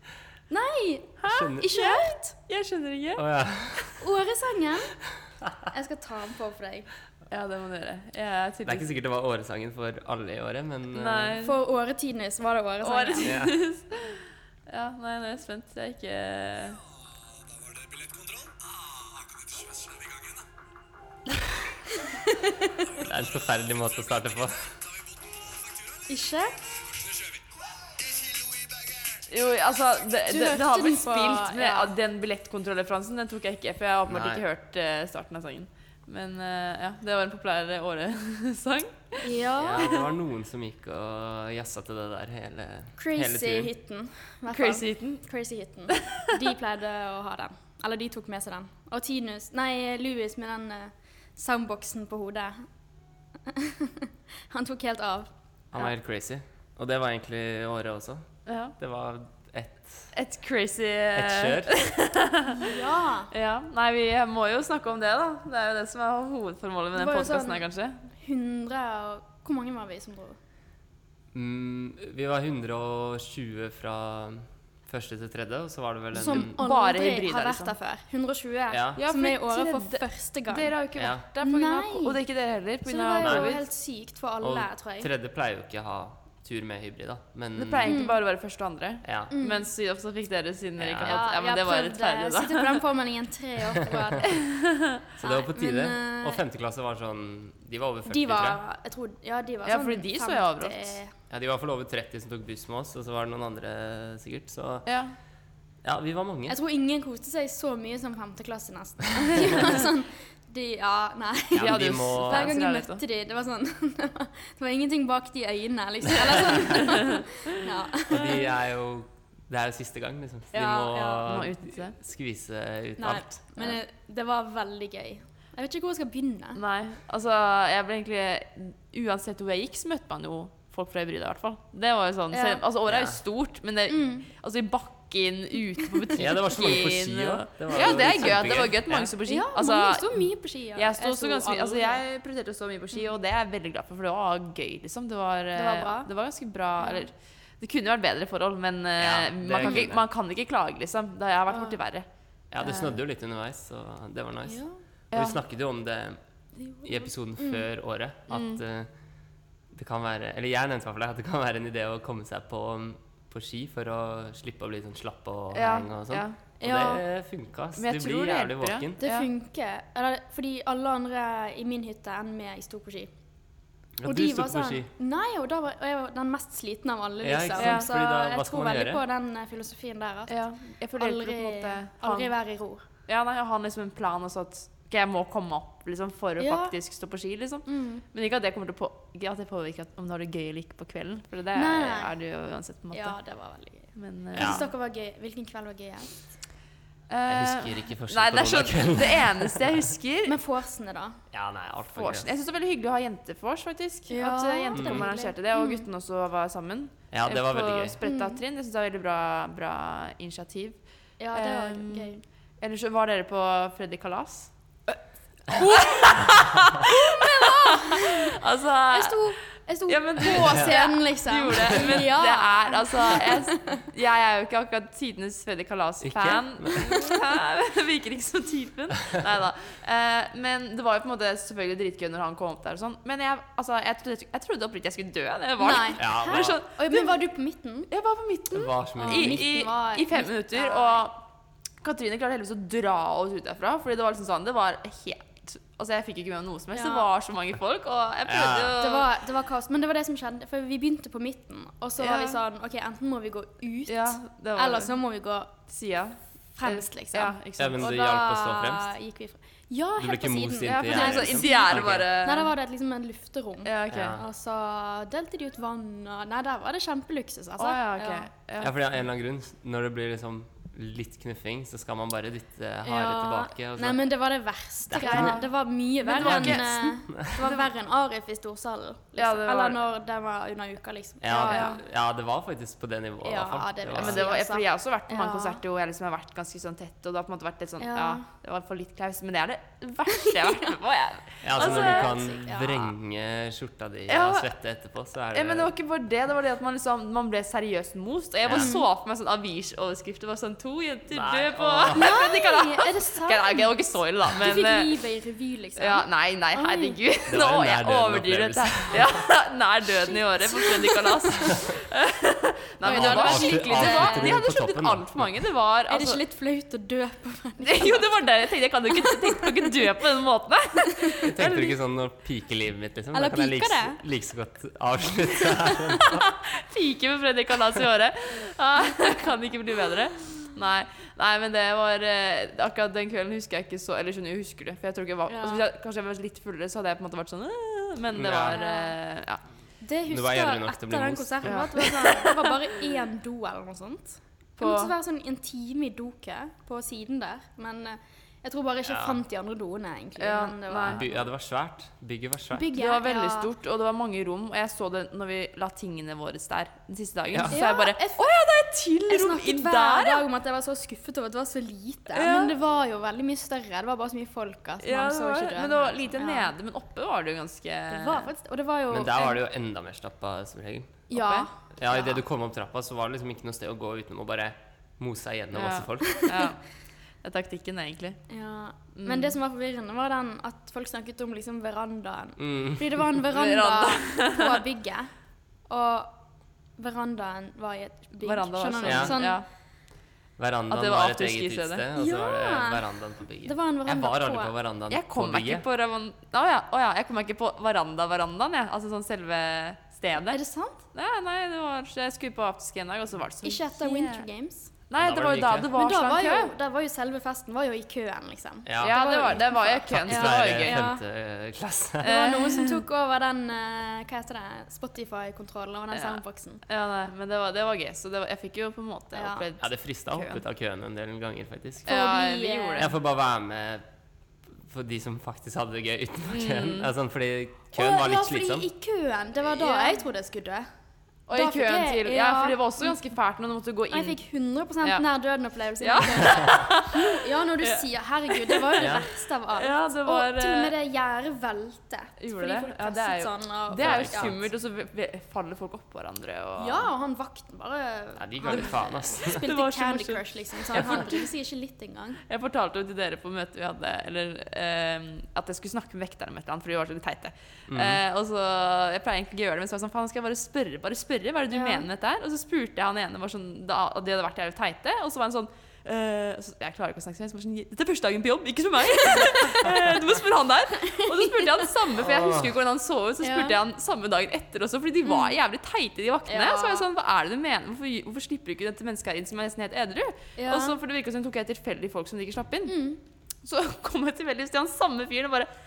Nei! Hæ? Skjønner- Ikke hørt? Jeg skjønner ikke. Å ja. Åresangen? Jeg skal ta den på for deg. Ja, det må dere. Jeg Det er er ikke tydeligvis sikkert det var åresangen for alle i året, men eh, Nei. For Åretidenes var det Åresangen. Årets- Ja. Ja, nei, nå er jeg spent. Det er ikke det er en forferdelig måte å starte på. Ikke? Jo, altså, det, Du det, det har hørte blitt den på- spilt, men ja. ja, den billettkontrollreferansen den tok jeg ikke, for jeg har åpenbart Nei. ikke hørt eh, starten av sangen. Men eh, ja, det var en populær eh, åresang. Ja, Ja. det var noen som gikk og jazza til det der hele, hele Crazy turen. Hitten. i hvert fall. Crazy Heaton. Crazy Hitten. De pleide å ha den. Eller de tok med seg den. Og Tinus Nei, Louis med den eh, soundboxen på hodet. Han tok helt av. Han var helt crazy. Og det var egentlig året også. Ja. Det var ett Et crazy et eh, kjør. Ja! Ja. Nei, vi må jo snakke om det, da. Det er jo det som er hovedformålet med Det den var jo podkasten sånn- her, kanskje. 100 og Hvor mange var vi som dro? Mm, vi var 120 fra første til tredje, og så var det vel en Som en- Bare aldri hybrider, har vært liksom. der før. 120. Ja. Ja, som er for i året for tredje- første gang. Dere har jo ikke Ja. vært der. på grunn av- Nei. Og det er ikke dere heller. på Så grunn det av var jo Nei. covid. helt sykt for Og alle, tror jeg. tredje pleier jo ikke å ha tur med hybrid, da. Men Det pleier egentlig bare å være første og andre. ja. Mens Sydoff så fikk dere siden dere Ja. ikke hadde Mm. Ja, men jeg det var prøvde å rettferdig, da. sitte på den påmeldingen tre år på rad. Så det var på Nei, tide. men, eh, og femte klasse var sånn De var over 40, De tror jeg. var jeg tror, Ja, de var Ja, sånn fordi de så jo avrått. 50 Ja, de var iallfall over 30 som tok buss med oss, og så var det noen andre sikkert. Så Ja. ja, vi var mange. Jeg tror ingen koste seg så mye som femteklasse, nesten. De var sånn de, Ja, nei. Ja, men De hadde de jo må- Hver gang så det jeg er litt, da. møtte de, det var sånn Det var, det var ingenting bak de øynene, liksom. Eller sånn. Ja. Og de er jo Det er jo siste gang, liksom. Så Ja, de må, ja. Må utnytte. skvise ut Nei. alt. Men det, det var veldig gøy. Jeg vet ikke hvor jeg skal begynne. Nei, altså jeg ble egentlig Uansett hvor jeg gikk, så møtte man jo folk fra Hybrida, i hvert fall. Det var jo sånn, Ja. Mm. selv, altså Året Ja. er jo stort, men det, altså i bakken, ute på butikken Ja, det var så mange på ski og- òg. Det var Ja, jo det er gøy. at Det var kjempegøy. gøy at mange sto på ski. Ja, altså, mange sto mye på ski. ja. jeg, sto også sto ganske mye, altså, aldri. jeg prioriterte så mye på ski, og det er jeg veldig glad for, for det var gøy, liksom. Det var, Det var bra. eh, det var ganske bra. Eller det kunne vært bedre forhold, men eh, Ja, det man, kan kunne. ikke, man kan ikke klage, liksom. Da jeg har vært borti verre. Ja, det snødde jo litt underveis, så det var nice. Ja. Og Ja. Mm. vi snakket jo om det i episoden før året, at eh, det kan være Eller jeg nevnte i hvert fall det, at det kan være en idé å komme seg på, på ski for å slippe å bli sånn slapp og Ja, henge og sånn. Og Ja. det funka. ass. Men Du jeg tror blir det jævlig hjelper, ja. våken. Det Ja. funker. Eller, fordi alle andre i min hytte enn meg sto på ski. Og, du sto på ski. sånn- Nei, og da var og jeg var den mest slitne av alle, Ja, liksom. ikke sant? Så Fordi da, hva jeg skal tror man veldig gjøre? på den eh, filosofien der. At Ja. Jeg føler aldri, på aldri, en måte ha aldri en- være i ro. Ja, nei, jeg har liksom en plan også at ok, jeg må komme opp liksom, for å Ja. faktisk stå på ski. liksom. Mm. Men ikke at det kommer til å på, ikke at det påvirker at om du har det gøy eller ikke på kvelden. For det Nei, nei. er det jo uansett. på en måte. Ja, det var veldig gøy. Men, eh, Jeg synes dere var gøy. Hvilken kveld var gøy? Jeg eh, husker ikke Nei, forskjell det på er noen av sånn, kvelden. det eneste jeg husker Med vorsene, da. Ja, nei, alt for Vorsen. Jeg syns det er veldig hyggelig å ha jentefors, faktisk. Ja, Mm. at eh, det er jentekommeren hyggelig. arrangerte det, og guttene også var gøy. Mm. sammen. Ja, det var eh, på veldig gøy. spretta trinn. Det syns jeg var veldig bra, bra initiativ. Ja, det var Um, gøy. Ellers så var dere på Freddy Kalas. altså Jeg sto, jeg sto Ja, men du- på scenen, Du liksom. gjorde det, men ja. det er altså jeg, jeg er jo ikke akkurat tidenes Freddy Kalas-fan. Virker ikke som typen. Nei da. Eh, men det var jo på en måte selvfølgelig dritgøy når han kom opp der og sånn. Men jeg, altså, jeg trodde, jeg trodde oppriktig jeg skulle dø. Det var Nei. Ja, det hva- var sånn, Oi, men var du på midten? Jeg var på midten Det var så mye i, dritt. i, Midten var- i fem midten minutter, er- og Katrine klarte heldigvis å dra oss ut derfra. Fordi det var liksom sånn Det var helt Altså, jeg fikk jo ikke med meg noe som helst. Ja. Det var så mange folk, og jeg prøvde jo Ja. Det var, det var kaos, men det var det som skjedde. For vi begynte på midten, og så var Ja. vi sånn OK, enten må vi gå ut, Ja, det var eller så må vi gå Sida. fremst, liksom. Ja, Ja, ikke sant. men Og det da hjalp å stå fremst. Gikk vi fra. Ja, Du ble helt ikke på most siden. inntil Ja, for det er gjerdet, sånn, liksom? de er Ok. bare Nei, da var det liksom en lufterom. Ja, ok. Ja. Og så delte de ut vann og Nei, der var det kjempeluksus, altså. Å, ja, ok. Ja, fordi av en eller annen grunn, når det blir liksom litt knuffing, så skal man bare dytte harde Ja. tilbake. Og så. Nei, men det var det verste Det er ikke greiene. noe- Det var mye Men det verre var enn ikke- eh, Det var verre enn Arif i storsalen. Liksom. Ja, det var Eller det. når den var under uka, liksom. ja, ja. ja. det var faktisk på det nivået. i Ja, hvert fall. det vil Ja, jeg men det var, jeg, for jeg har også vært på Ja. mange konserter hvor jeg liksom har vært ganske sånn tett, og det har på en måte vært litt sånn Ja. Ja, det var for litt klaus, men det er det verste jeg har vært med på. Jeg, Ja, altså, Når Altså- du kan Ja. vrenge skjorta di Ja. og svette etterpå, så er Ja, det men det var ikke bare det, det var det at man, liksom, man ble seriøst most. Og jeg bare Eh. Ja. så for meg sånn avisoverskrifter. Bare sånn To jenter Nei, døde på åh. Nei, Nei, er det sant? Okay, nei, ok, det var ikke så ille, da. Du Men fikk eh, livet i revy, liksom. ja, Nei, nei, Oi. herregud. Det Nå var en nær jeg døden overdriver dette. Ja, nær døden i året på Fredrikalas. nei, Oi, men det det var var avslut- skikkelig det var, avslutter du De på hadde sluttet toppen, da? altfor mange. Det var Er det altså ikke litt flaut å dø på Jo, det var det jeg tenkte. Jeg kan jo ikke tenke, kan ikke dø på den måten her. Jeg tenkte du ikke sånn å pike livet mitt, liksom? Eller da kan jeg piker like, s- like så godt avslutte. Pike med Fredrikalas i året. Ja, kan ikke bli bedre. Nei, nei, men det var eh, Akkurat den kvelden husker jeg ikke så Eller skjønner, jeg husker det. For jeg tror ikke jeg var Ja. altså, Hvis jeg kanskje jeg var litt fullere, så hadde jeg på en måte vært sånn «Åh», Men det Ja. var eh, Ja. Det Du husker var jeg jævlig nok til etter å bli den most. konserten. Ja. var at Det, var sånn, det var bare én do eller noe sånt. Det På- måtte være sånn en time i doket på siden der. Men eh, jeg tror bare ikke jeg Ja. fant de andre doene, egentlig. Ja, men det nei. var By, ja, det var svært. Bygget var svært. bygget. Det var veldig ja. stort, og det var mange rom. Og jeg så det når vi la tingene våre der den siste dagen. Ja. Så sa jeg bare jeg, Å ja, det er et til jeg rom i snakket hver der, ja! dag om at jeg var så skuffet over at det var så lite. Ja. Men det var jo veldig mye større. Det var bare så mye folk at ja man det så ikke var, det. drømmen. men det var lite Ja. nede, men oppe var det jo ganske Det var faktisk, og det var jo Men der var det jo enda mer stappa, som regel. ja, oppe. Ja, Idet du kom opp trappa, så var det liksom ikke noe sted å gå utenom å bare mose seg gjennom masse Ja. folk. ja. Det er taktikken, egentlig. ja. Men det som var forvirrende, var den at folk snakket om liksom verandaen. Mm. Fordi det var en veranda på bygget, og verandaen var i et bygg. Veranda var Skjønner du? sånn. Ja. Sånn, Ja. Verandaen At det var, var et afterski eget i stedet. utested, og så Ja. var det verandaen på bygget. Det var en jeg veranda var aldri på- på verandaen Jeg kom på meg ikke bygget. på Ravan... Å ja, å ja, jeg kom meg ikke på veranda-verandaen, jeg. Altså sånn selve stedet. er det sant? Nei, nei, det var Jeg skulle på afterski en dag, og så var det sånn Ikke etter jæ- Winter Games. Nei, Da var det var det jo da mye kø. det Men var da så var lang jo, kø. der var jo selve festen var jo i køen, liksom. Ja, Ja, Det var det jo var, det var jo køen, Takket så det var jo være gøy. Ja. femte eh, klasse. Det var noen som tok over den eh, hva heter det, Spotify-kontrollen og den Ja. soundboxen. Ja, nei, men det var, det var gøy, så det var, jeg fikk jo på en måte Ja. opplevd Ja, det frista å hoppe Køen. ut av køen en del ganger, faktisk. For Ja, å bli, vi eh, gjorde det. Jeg får bare være med for de som faktisk hadde det gøy utenfor køen. Mm. Altså, fordi køen Å, var litt ja, fordi slitsom. i køen, det var da Ja. jeg trodde jeg skulle dø. Og Da i fikk køen jeg- til Ja, ja. for det var også ganske fælt når du måtte gå Og jeg inn. fikk 100 Ja. nær døden-opplevelse. Ja. ja, når du sier 'herregud', det var jo det Ja. verste av alt. Ja, det var eh, og til og med det gjerdet velte. Gjorde det? folk Ja, det er kastet jo- sånn, og, Det er jo folk- skummelt, og så ve- ve- faller folk oppå hverandre og Ja, og han vakten bare Nei, de ga litt faen, ass. Det spilte var så Candy morsomt. Crush, liksom. Så han, han brydde seg ikke litt engang. Jeg fortalte jo til dere på møtet vi hadde Eller ehm, at jeg skulle snakke med vekteren om et eller annet, for de var så litt teite. Mm. Mhm. Eh, og så, Jeg pleier egentlig ikke å gjøre det, men så var jeg sånn Faen, skal jeg bare spørre? Bare spørre, Hva er det du Ja. mener med dette her? Og så spurte jeg han ene var sånn, da, at de hadde vært jævlig teite, og så var han sånn eh, så, jeg klarer ikke å snakke sånn. så var jeg sånn, Dette er første dagen på jobb, ikke spør meg! Eh, du må spørre han der! Og så spurte jeg han samme, for jeg husker jo ikke hvordan han så ut. Så Ja. Mm. spurte jeg han samme dagen etter også, fordi de var jævlig teite, de vaktene. Ja. Så var jeg sånn, hva er det du mener? Hvorfor, hvorfor slipper du ikke dette mennesket her inn som er nesten helt edru? Ja. Mm. Og så, for det virket som de tok jeg tilfeldige folk som de ikke slapp inn. Så kom jeg tilfeldigvis til han samme fyren og bare